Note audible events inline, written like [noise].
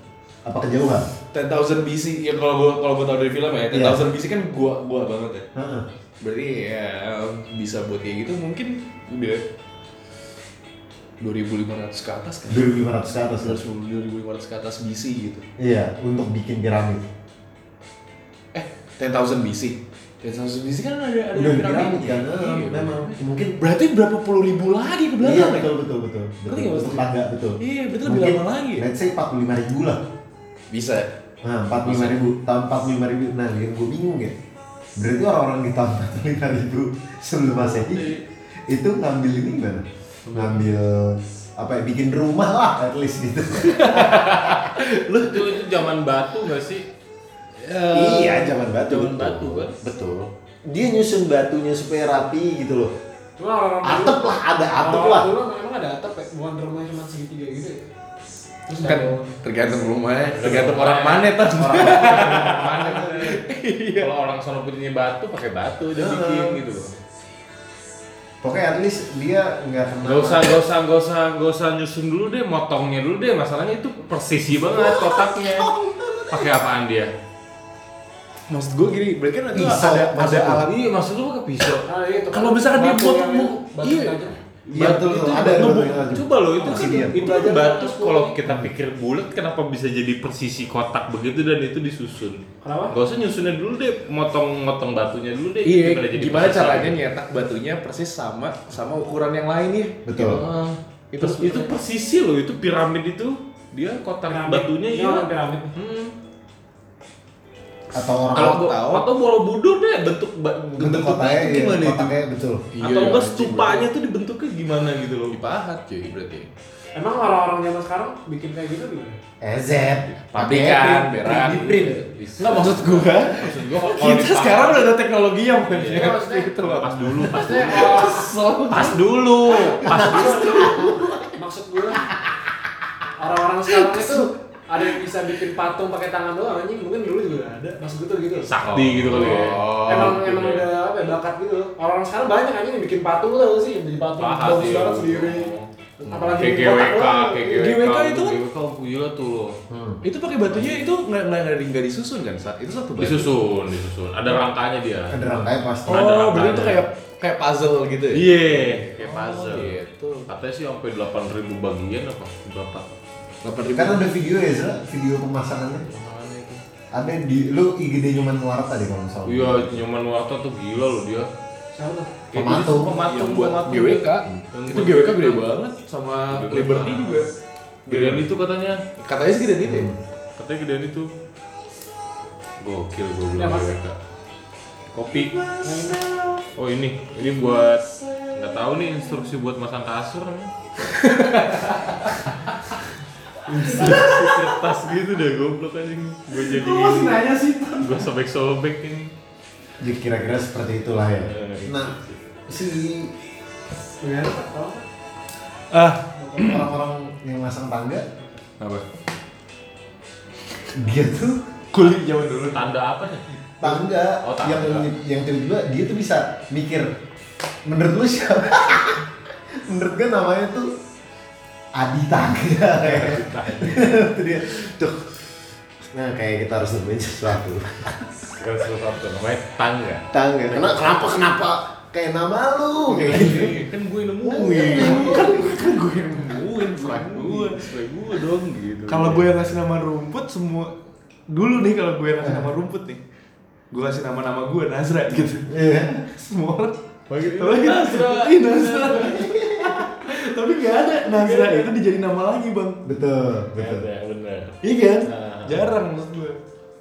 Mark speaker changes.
Speaker 1: apa kejauhan?
Speaker 2: 10,000 BC ya kalau gua kalau gua tahu dari film ya 10,000 BC kan gua gua banget ya.
Speaker 1: Heeh.
Speaker 2: berarti ya bisa buat kayak gitu mungkin udah 2500 ke atas kan?
Speaker 1: 2500 ke atas lah.
Speaker 2: 2500 ke atas BC gitu.
Speaker 1: Iya untuk bikin piramid.
Speaker 2: Eh 10,000 BC 10,000 BC kan ada ada
Speaker 1: udah
Speaker 2: piramid
Speaker 1: piramid kan?
Speaker 2: Iya,
Speaker 1: Heeh, memang. Mungkin
Speaker 2: berarti berapa puluh ribu lagi ke
Speaker 1: iya
Speaker 2: belakang ya?
Speaker 1: betul betul betul. Betul untuk
Speaker 2: maksudnya?
Speaker 1: tangga betul.
Speaker 2: Iya, berarti lebih lama lagi. ya?
Speaker 1: let's say 45 ribu lah
Speaker 2: bisa
Speaker 1: Nah, 45 ribu, tahun 45 ribu. Nah, yang gue bingung ya. Berarti orang-orang di tahun 45 ribu sebelum masehi itu ngambil ini gimana? Ngambil apa ya, bikin rumah lah at least gitu. [laughs]
Speaker 3: Lu itu itu zaman batu gak sih?
Speaker 1: iya, zaman batu.
Speaker 3: Zaman
Speaker 1: betul.
Speaker 3: batu kan?
Speaker 1: Betul. Dia nyusun batunya supaya rapi gitu loh.
Speaker 4: Cuma dulu-
Speaker 1: Atap lah, ada atap lah.
Speaker 4: Dulu emang ada atap ya, bukan rumah cuma segitiga gitu ya.
Speaker 2: Kan tergantung rumahnya tergantung orang mana tuh
Speaker 3: Mana Kalau orang sono punya batu pakai batu dia bikin gitu loh.
Speaker 1: Pokoknya at least dia nggak kena.
Speaker 3: Gak usah, gak usah, gak usah, gak usah nyusun dulu deh, motongnya dulu deh. Masalahnya itu persisi banget kotaknya. Pakai apaan dia?
Speaker 2: maksud gue gini berarti kan itu
Speaker 1: Pisau,
Speaker 2: ada ada alat
Speaker 3: Iya, maksud lu pakai pisau.
Speaker 4: Ah, iya.
Speaker 2: Kalau misalkan dia buat iya.
Speaker 1: Iya, betul,
Speaker 3: itu.
Speaker 1: Ada,
Speaker 3: ada
Speaker 1: ada.
Speaker 3: Coba lo itu kan itu kan batu kalau kita pikir bulat kenapa bisa jadi persisi kotak begitu dan itu disusun.
Speaker 4: Kenapa?
Speaker 3: Gak usah nyusunnya dulu deh, motong-motong batunya dulu deh.
Speaker 2: iya
Speaker 3: gimana jadi
Speaker 2: gimana caranya nyetak batunya persis sama sama ukuran yang lain ya
Speaker 1: Betul.
Speaker 3: Ah,
Speaker 2: Itu
Speaker 3: itu persisi loh, itu piramid itu dia kotak
Speaker 4: Piramid.
Speaker 3: batunya
Speaker 4: orang piramid.
Speaker 3: Hmm.
Speaker 1: Atau orang
Speaker 2: Kalau
Speaker 3: Atau,
Speaker 2: tahu.
Speaker 3: atau Borobudur deh bentuk
Speaker 1: bentuk
Speaker 3: bentuknya
Speaker 1: kotaknya,
Speaker 3: itu
Speaker 1: iya,
Speaker 3: gimana itu?
Speaker 1: kotaknya betul.
Speaker 2: Iya,
Speaker 3: atau enggak
Speaker 2: anjing,
Speaker 3: stupanya tuh dibentuknya gimana gitu loh.
Speaker 2: dipahat cuy berarti
Speaker 4: Emang orang-orang zaman sekarang bikin kayak gitu gimana?
Speaker 1: EZ.
Speaker 2: pabrikan beran
Speaker 1: Di print.
Speaker 2: nggak maksud gua
Speaker 3: Maksud gua
Speaker 2: kita
Speaker 3: dipahat-
Speaker 2: sekarang udah ada teknologi yang
Speaker 4: Iya, maksudnya-
Speaker 2: gitu loh
Speaker 3: pas dulu, pas dulu. Pas dulu, pas dulu.
Speaker 4: maksud gue orang-orang sekarang itu ada yang bisa bikin patung pakai tangan doang anjing mungkin dulu juga ada maksud gue tuh gitu
Speaker 3: Sakti gitu kali ya.
Speaker 2: Oh,
Speaker 4: emang
Speaker 3: gitu
Speaker 4: emang
Speaker 3: ya.
Speaker 4: udah apa ya, bakat gitu orang-orang sekarang banyak anjing yang bikin patung tuh sih yang bikin patung bagus
Speaker 3: iya.
Speaker 4: banget sendiri Apalagi
Speaker 3: kayak
Speaker 4: di kotak
Speaker 3: GWK, kayak
Speaker 2: itu kan-
Speaker 3: GWK gila tuh loh.
Speaker 1: Hmm.
Speaker 2: Itu pakai batunya itu nggak nggak nggak nggak disusun kan? Sa? Itu satu batu.
Speaker 3: Disusun, disusun. Ada rangkanya dia.
Speaker 1: Ada rangkaian pasti.
Speaker 3: Ada
Speaker 2: Oh, berarti
Speaker 3: rangkanya.
Speaker 2: itu kayak kayak puzzle gitu ya?
Speaker 3: Iya, kayak
Speaker 2: Oh,
Speaker 3: puzzle.
Speaker 2: gitu.
Speaker 3: Katanya sih sampai 8000 bagian apa berapa?
Speaker 2: Delapan ribu.
Speaker 1: Kan ada video ya, Zra? video pemasangannya.
Speaker 3: Itu?
Speaker 1: Ada di lu IGD Nyoman Warta deh kalau misalnya.
Speaker 3: Iya, Nyoman Warta tuh gila loh dia.
Speaker 4: Siapa
Speaker 1: Pematung.
Speaker 3: gitu, pematung
Speaker 2: yang buat
Speaker 3: pematung.
Speaker 2: GWK.
Speaker 3: Yang
Speaker 2: Itu GWK gede banget sama
Speaker 3: Gede
Speaker 2: Liberty juga.
Speaker 3: Gedean itu katanya.
Speaker 2: Katanya sih gede itu. ya?
Speaker 3: Katanya gedean itu. Gokil gue
Speaker 4: Ya,
Speaker 3: bilang. GWK. Kopi. Oh ini, ini buat nggak tahu nih instruksi buat masang kasur. nih. [laughs] kertas gitu deh goblok anjing. Gue jadi
Speaker 4: masih nanya sih?
Speaker 3: gue sobek-sobek ini.
Speaker 1: Jadi kira-kira seperti itulah ya.
Speaker 3: Eh,
Speaker 1: Nah, si?
Speaker 2: Ah,
Speaker 1: orang-orang yang masang tangga,
Speaker 3: Apa?
Speaker 1: dia tuh
Speaker 2: kulit zaman dulu.
Speaker 3: Tanda apa nih?
Speaker 1: tangga,
Speaker 3: Oh, tangga.
Speaker 1: yang yang tiba-tiba dia tuh bisa mikir menurut lu siapa? [laughs] menurut gue namanya tuh Adi Tangga itu dia tuh nah kayak kita harus nemuin sesuatu
Speaker 3: Segala sesuatu namanya tangga.
Speaker 1: tangga kenapa kenapa kenapa kayak nama lu kayak gitu
Speaker 3: kan gue
Speaker 1: Iya.
Speaker 3: nemuin.
Speaker 2: Kan kan gue yang nemuin flag gue.
Speaker 3: Sesuai gue dong gitu.
Speaker 2: Kalau gue yang ngasih nama rumput semua dulu nih kalau gue yang ngasih nama rumput nih. Gue kasih nama-nama gue Nazra gitu.
Speaker 1: iya
Speaker 2: Semua orang
Speaker 3: Panggil
Speaker 2: Tapi
Speaker 3: Nazra.
Speaker 2: Tapi gak ada Nazra itu dijadi nama lagi bang.
Speaker 1: betul betul
Speaker 3: Ada.
Speaker 2: Iya kan?
Speaker 3: Nah.
Speaker 2: Jarang menurut gue.